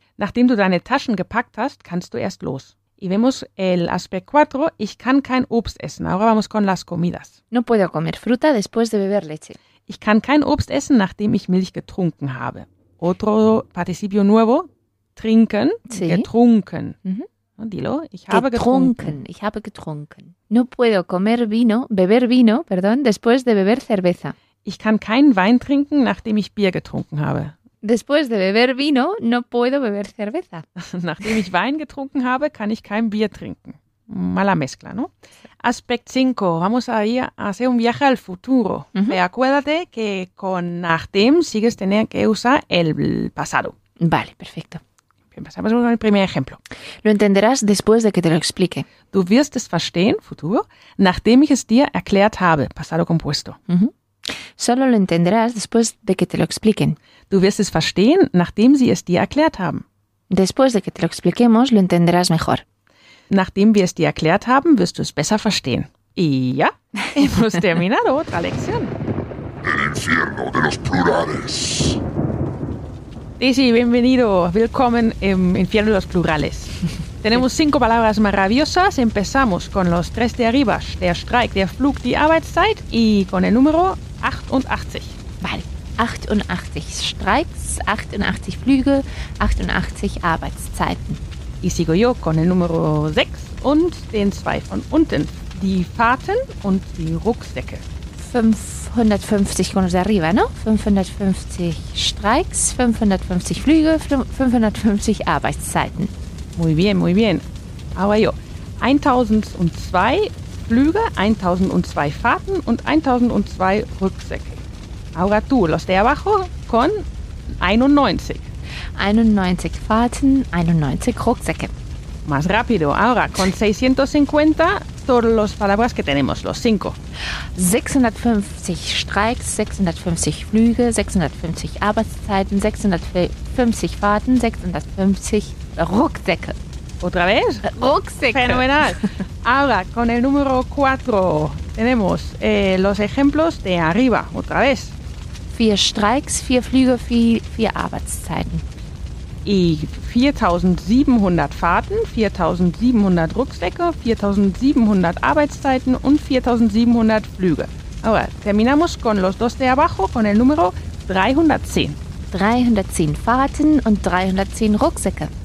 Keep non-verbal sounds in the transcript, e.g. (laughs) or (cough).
Nachdem du deine Taschen gepackt hast, kannst du erst los. Y vemos el aspect 4. Ich kann kein Obst essen. Ahora vamos con las comidas. No puedo comer fruta después de beber leche. Ich kann kein Obst essen, nachdem ich Milch getrunken habe. Otro participio nuevo, trinken, Sí. getrunken. Mhm. No, Dilo, ich habe getrunken. Ich habe getrunken. No puedo comer vino, beber vino, perdón, después de beber cerveza. Ich kann keinen Wein trinken, nachdem ich Bier getrunken habe. (laughs) Después de beber vino, no puedo beber cerveza. nachdem ich Wein getrunken habe, kann ich kein Bier trinken. Mala mezcla, ¿no? Aspect 5. Vamos a ir a hacer un viaje al futuro. Mhm. Recuérdate que con nachdem sigues tener que usar el pasado. Vale, perfecto. Empezamos con el primer ejemplo. Lo entenderás después de que te lo explique. Du wirst es verstehen, futuro, nachdem ich es dir erklärt habe, pasado compuesto. Ujú. Solo lo entenderás después de que te lo expliquen. Du wirst es verstehen, nachdem sie es dir erklärt haben. Después de que te lo expliquemos, lo entenderás mejor. Nachdem wir es dir erklärt haben, wirst du es besser verstehen. Y ya, hemos terminado otra lección. El infierno de los plurales. Daisy, bienvenido, willkommen im infierno de los plurales. Tenemos cinco palabras maravillosas. Empezamos con los tres de arriba, der Streik, der Flug, die Arbeitszeit y con el número 88. Vale. 88 Streiks, 88 Flüge, 88 Arbeitszeiten. Y sigo yo con el número 6 und den zwei von unten. Die Fahrten und die Rucksäcke. 550 con los de arriba, ¿no? 550 ne? Streiks, 550 Flüge, 550 Arbeitszeiten. Muy bien, muy bien. Aber yo. 1002 Flüge, 1002 Fahrten und 1002 Rucksäcke. Ahora tú, los de abajo con 91. 91 Fahrten, 91 Rucksäcke. Más rápido, ahora con 650 todos los palabras que tenemos, los cinco. 650 Streiks, 650 Flüge, 650 Arbeitszeiten, 650 Fahrten, 650 Rucksäcke. Otra vez. Rucksäcke. Fenomenal. Ahora, con el número 4 tenemos eh, los ejemplos de arriba, otra vez. Vier Streiks, vier Flüge, vier, vier Arbeitszeiten. Y 4700 Fahrten, 4700 Rucksäcke, 4700 Arbeitszeiten und 4700 Flüge. Ahora, terminamos con los dos de abajo, con el número 310. 310 Fahrten und 310 Rucksäcke.